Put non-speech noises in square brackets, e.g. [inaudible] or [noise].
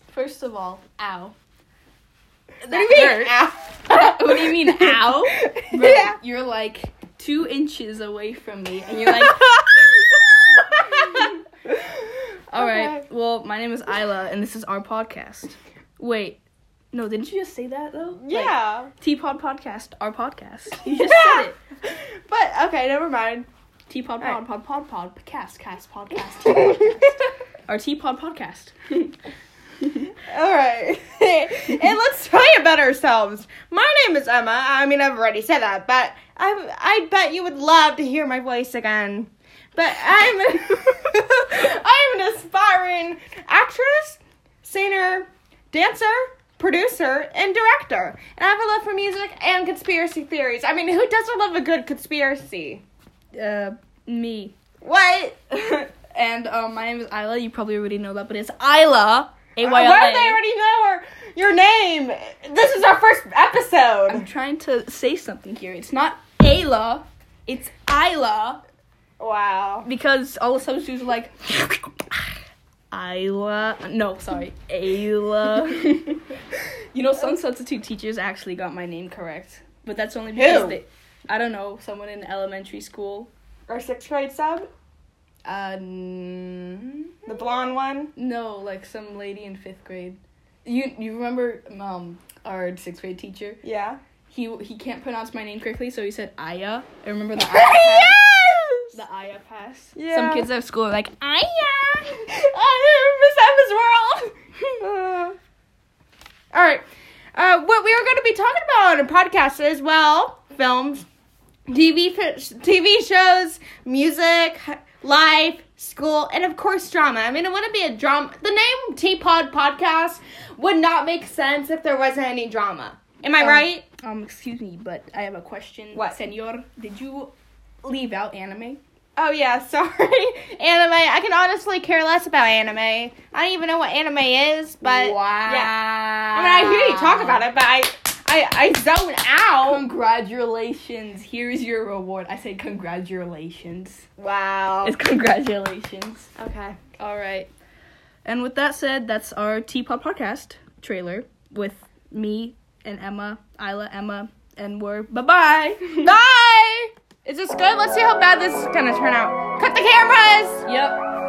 First of all, ow. That What do you mean? hurt. Ow. [laughs] What do [laughs] you mean, ow? Bro, yeah. You're like two inches away from me, and you're [laughs] like, all right, Okay. well, my name is Isla, and this is our podcast. Wait, no, didn't you just say that, though? Like, yeah. Teapot Podcast, our podcast. You yeah. just said it. [laughs] But okay, never mind. Teapot All Pod, right. Pod, Pod, Pod, Podcast, [laughs] Cast, Podcast. uh, our Teapot Podcast. All right. [laughs] and let's tell you about ourselves. My name is Emma. I mean, I've already said that, but I I bet you would love to hear my voice again. But I'm [laughs] I'm an aspiring actress, singer, dancer, producer, and director. And I have a love for music and conspiracy theories. I mean, who doesn't love a good conspiracy? uh, me. What? and um, my name is Isla. You probably already know that, but it's Isla. A Y Why do they L A. already know her, your name? This is our first episode. I'm trying to say something here. It's not Ayla. It's Isla Wow. because all the substitutes are like Isla. No, sorry, [laughs] Ayla. you know, some substitute teachers actually got my name correct, but that's only because Who? they. I don't know. Someone in elementary school. Our sixth grade sub, Uh, n- the blonde one. No, like some lady in fifth grade. You you remember um our sixth grade teacher? Yeah. He he can't pronounce my name correctly, so he said Aya. I remember the [laughs] Aya pass. yes! The Aya pass. Yeah. Some kids at school are like Aya. I am Miss Emma's world. all right. Uh, what we are going to be talking about on a podcast is well, films, TV, fi- TV shows, music, life, school, and of course drama. I mean, it wouldn't be a drama. The name Teapot Podcast would not make sense if there wasn't any drama. Am I Um, right? Um, excuse me, but I have a question. What? Senor? Did you leave out anime? Oh yeah, [laughs] sorry. anime. I can honestly care less about anime. I don't even know what anime is, but wow. yeah. I mean, I hear you talk about it, but I, I, I zone out. Congratulations. Here is your reward. I said congratulations. Wow. It's congratulations. Okay. All right. And with that said, that's our Teapot Podcast trailer with me and Emma, Isla, Emma, and we're bye [laughs] bye. Bye. Is this good? Let's see how bad this is gonna turn out. Cut the cameras. yep.